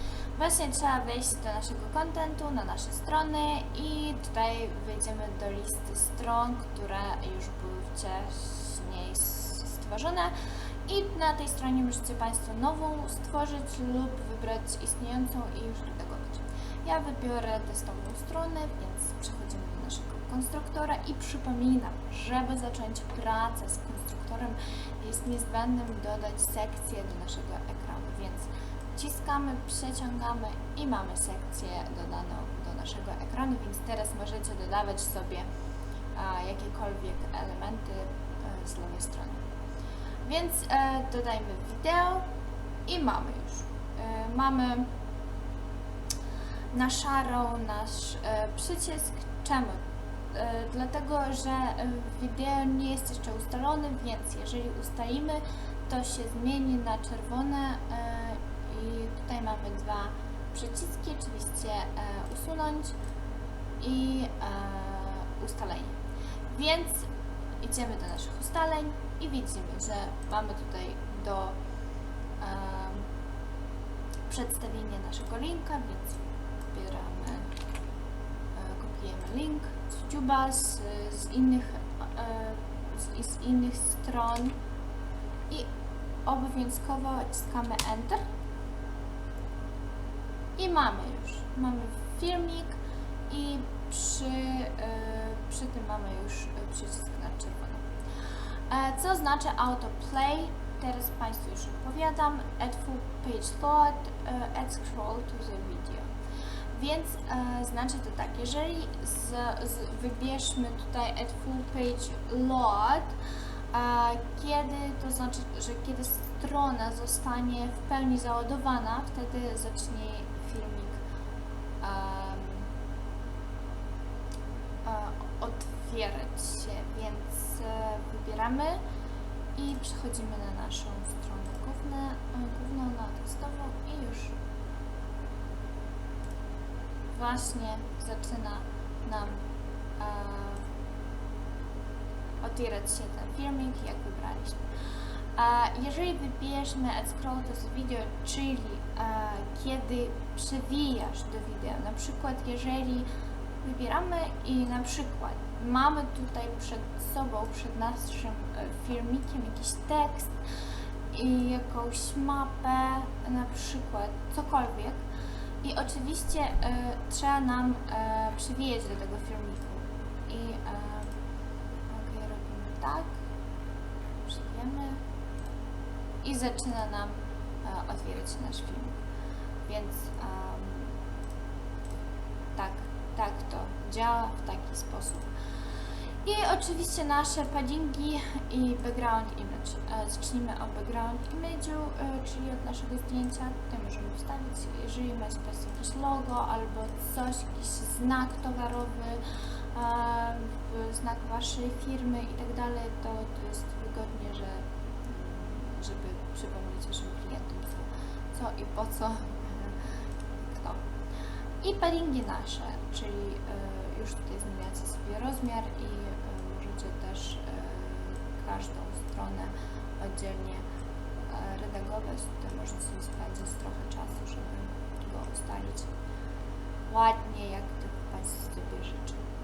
Właśnie trzeba wejść do naszego kontentu, na nasze strony i tutaj wejdziemy do listy stron, które już były wcześniej stworzone i na tej stronie możecie Państwo nową stworzyć lub wybrać istniejącą i już do. Ja wybiorę testową stronę, więc przechodzimy do naszego konstruktora i przypominam, żeby zacząć pracę z konstruktorem jest niezbędnym dodać sekcję do naszego ekranu, więc wciskamy, przeciągamy i mamy sekcję dodaną do naszego ekranu, więc teraz możecie dodawać sobie a, jakiekolwiek elementy e, z lewej strony. Więc e, dodajmy wideo i mamy już. E, mamy na szaro nasz e, przycisk. Czemu? E, dlatego, że e, wideo nie jest jeszcze ustalone, więc jeżeli ustalimy, to się zmieni na czerwone e, i tutaj mamy dwa przyciski, oczywiście usunąć i ustalenie. Więc idziemy do naszych ustaleń i widzimy, że mamy tutaj do przedstawienia naszego linka, więc wybieramy, kopiujemy link YouTube'a, z, z, innych, e, z, z innych stron i obowiązkowo wciskamy Enter i mamy już, mamy filmik i przy, e, przy tym mamy już przycisk na czerwono. E, Co znaczy autoplay? Teraz Państwu już opowiadam. Add full page load, add scroll to the video. Więc e, znaczy to tak, jeżeli z, z, wybierzmy tutaj add full page load, a kiedy, to znaczy, że kiedy strona zostanie w pełni załadowana, wtedy zacznie filmik e, otwierać się, więc e, wybieramy i przechodzimy na naszą stronę główne, e, główną, na testową i już właśnie zaczyna nam e, otwierać się ten filmik, jak wybraliśmy. A jeżeli wybierzemy Add Scroll to z video, czyli e, kiedy przewijasz do wideo, na przykład jeżeli wybieramy i na przykład mamy tutaj przed sobą, przed naszym e, filmikiem jakiś tekst i jakąś mapę, na przykład cokolwiek i oczywiście e, trzeba nam e, przewijać do tego filmiku i e, ok, robimy tak, przyjemy i zaczyna nam e, otwierać nasz film. Więc em, tak, tak to działa w taki sposób. I oczywiście nasze paddingi i background image. E, Zacznijmy od background image'u, e, czyli od naszego zdjęcia. Tutaj możemy wstawić, jeżeli macie jakieś logo albo coś, jakiś znak towarowy, e, znak waszej firmy i tak dalej, to, to jest wygodnie, że żeby przypomnieć waszym klientom co, co i po co kto. I paddingi nasze, czyli już tutaj zmieniacie sobie rozmiar i e, możecie też e, każdą stronę oddzielnie e, redagować. Tutaj możecie sobie spędzić trochę czasu, żeby go ustalić ładnie, jak to Państwo sobie życzą.